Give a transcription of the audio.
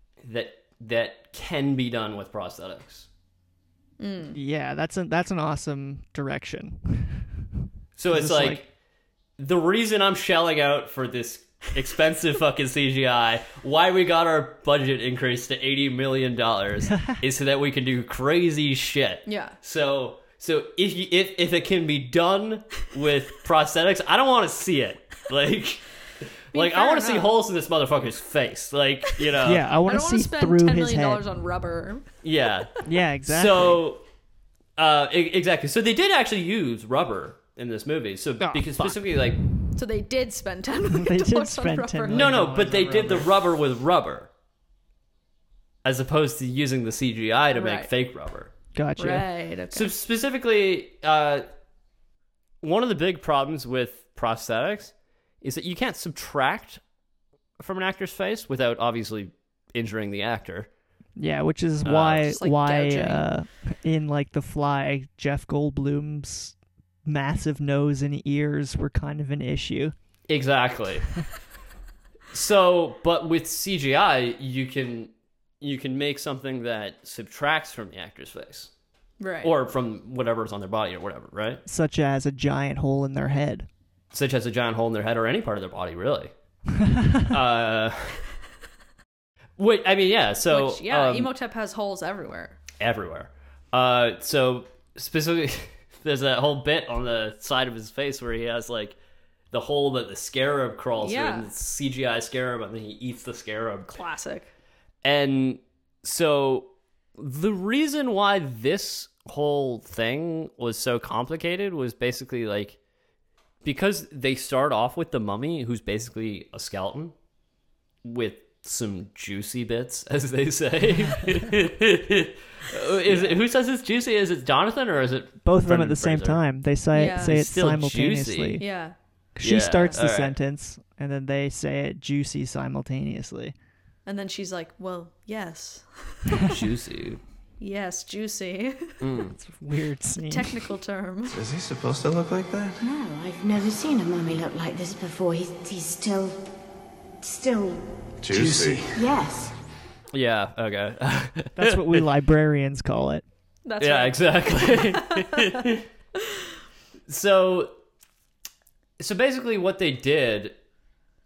that that can be done with prosthetics. Hmm. Yeah, that's an that's an awesome direction. So it's Just like, like- the reason I'm shelling out for this expensive fucking CGI, why we got our budget increased to eighty million dollars, is so that we can do crazy shit. Yeah. So so if you, if if it can be done with prosthetics, I don't want to see it. Like. Like I fair want to see enough. holes in this motherfucker's face, like you know, yeah, I I want don't to want to see spend through ten his million head. dollars on rubber. yeah. Yeah, exactly. So, uh, e- exactly. So they did actually use rubber in this movie. So Oh, because fuck. specifically, like So they did spend ten million They did dollars spend on 10 rubber. million. No, Like no, the but ones they on did the rubber with rubber, as opposed to using the CGI to make Right. fake rubber. gotcha. Right. Okay. So specifically, uh, one of the big problems with prosthetics is that you can't subtract from an actor's face without obviously injuring the actor. Yeah, which Uh, is why Just, like, why gouging. uh, in like The Fly, Jeff Goldblum's massive nose and ears were kind of an issue. Exactly. so, but with CGI, you can you can make something that subtracts from the actor's face right. or from whatever's on their body or whatever, right? such as a giant hole in their head. such as a giant hole in their head or any part of their body, really. uh, wait, I mean, yeah. So uh, Which, yeah, um, Emotep has holes everywhere. everywhere. Uh, so specifically, there's that whole bit on the side of his face where he has like the hole that the scarab crawls Yeah. through, and it's CGI scarab, and then he eats the scarab. Classic. And so the reason why this whole thing was so complicated was basically like because they start off with the mummy who's basically a skeleton with some juicy bits as they say is it, who says it's juicy is it jonathan or is it Both of them Brendan at the same Fraser? time. They say Yeah. say It's it still simultaneously. juicy. Yeah. She Yeah, starts the alright. sentence and then they say it juicy simultaneously. And then she's like, "Well, yes, juicy yes, juicy." It's a weird scene. Technical term. Is he supposed to look like that? No, Oh, I've never seen a mummy look like this before. He's, he's still. still. Juicy. Yes. yeah okay That's what we librarians call it. That's yeah, right. exactly. so, so basically, what they did